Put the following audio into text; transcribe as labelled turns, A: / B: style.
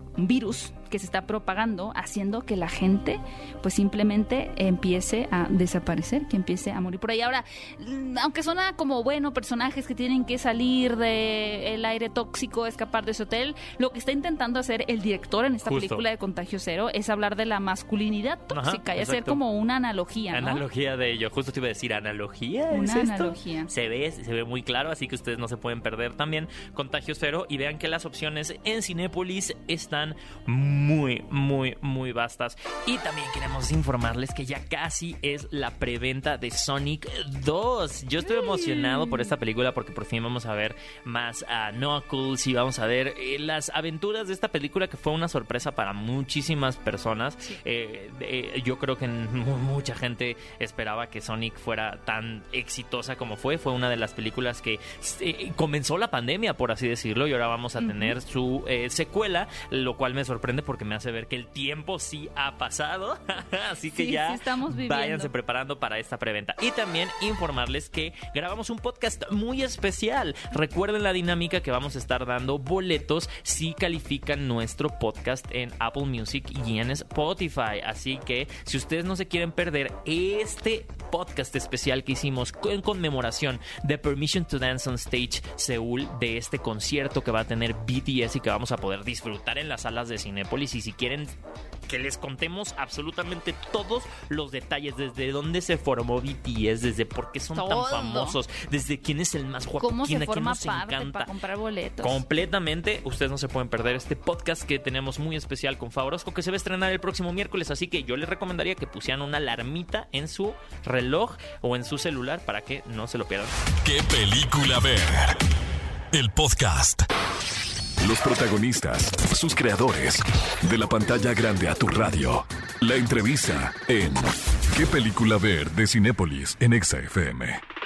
A: un virus que se está propagando, haciendo que la gente pues simplemente empiece a desaparecer, que empiece a morir por ahí. Ahora, mm, aunque suena como bueno, personajes que tienen que salir del aire tóxico, escapar de ese hotel, lo que está intentando hacer el director en esta
B: Justo.
A: película de Contagio Cero es hablar de la masculinidad tóxica y hacer como una analogía, ¿no?
B: Analogía de ello. Justo te iba a decir, ¿analogía? ¿Es
A: Una
B: esto?
A: analogía.
B: Se ve, se ve muy claro, así que ustedes no se pueden perder también Contagio Cero y vean que las opciones en Cinépolis están muy, muy, muy vastas. Y también queremos informarles que ya casi es la preventa de Sonic 2. Yo estoy emocionado por esta película porque por fin vamos a ver más a Knuckles y vamos a ver eh, las aventuras de esta película que fue una sorpresa para muchísimas personas. Eh, eh, yo creo que mu- mucha gente esperaba que Sonic fuera tan exitosa como fue. Fue una de las películas que comenzó la pandemia, por así decirlo, y ahora vamos a tener su secuela, lo cual me sorprende porque me hace ver que el tiempo sí ha pasado. así que
A: Sí,
B: ya
A: sí estamos
B: váyanse preparando para esta preventa. Y también informarles que grabamos un podcast muy especial. Recuerden la dinámica que vamos a estar dando boletos si califican nuestro podcast en Apple Music y en Spotify. Así que si ustedes no se quieren perder este podcast especial que hicimos en conmemoración de Permission to Dance on Stage Seúl de este concierto que va a tener BTS y que vamos a poder disfrutar en las salas de Y si quieren que les contemos absolutamente todos los detalles, desde dónde se formó BTS, desde por qué son
A: Todo.
B: tan famosos, desde quién es el más guapo,
A: ¿Cómo
B: quién
A: se
B: a quién
A: forma
B: nos
A: parte
B: encanta.
A: para comprar boletos?
B: Completamente, ustedes no se pueden perder este podcast que tenemos muy especial con Favorosco que se va a estrenar el próximo miércoles, así que yo les recomendaría que pusieran una alarmita en su reloj o en su celular para que no se lo pierdan.
C: ¿Qué película ver? El podcast. Los protagonistas, sus creadores. De la pantalla grande a tu radio. La entrevista en ¿Qué película ver? de Cinépolis en Exa FM.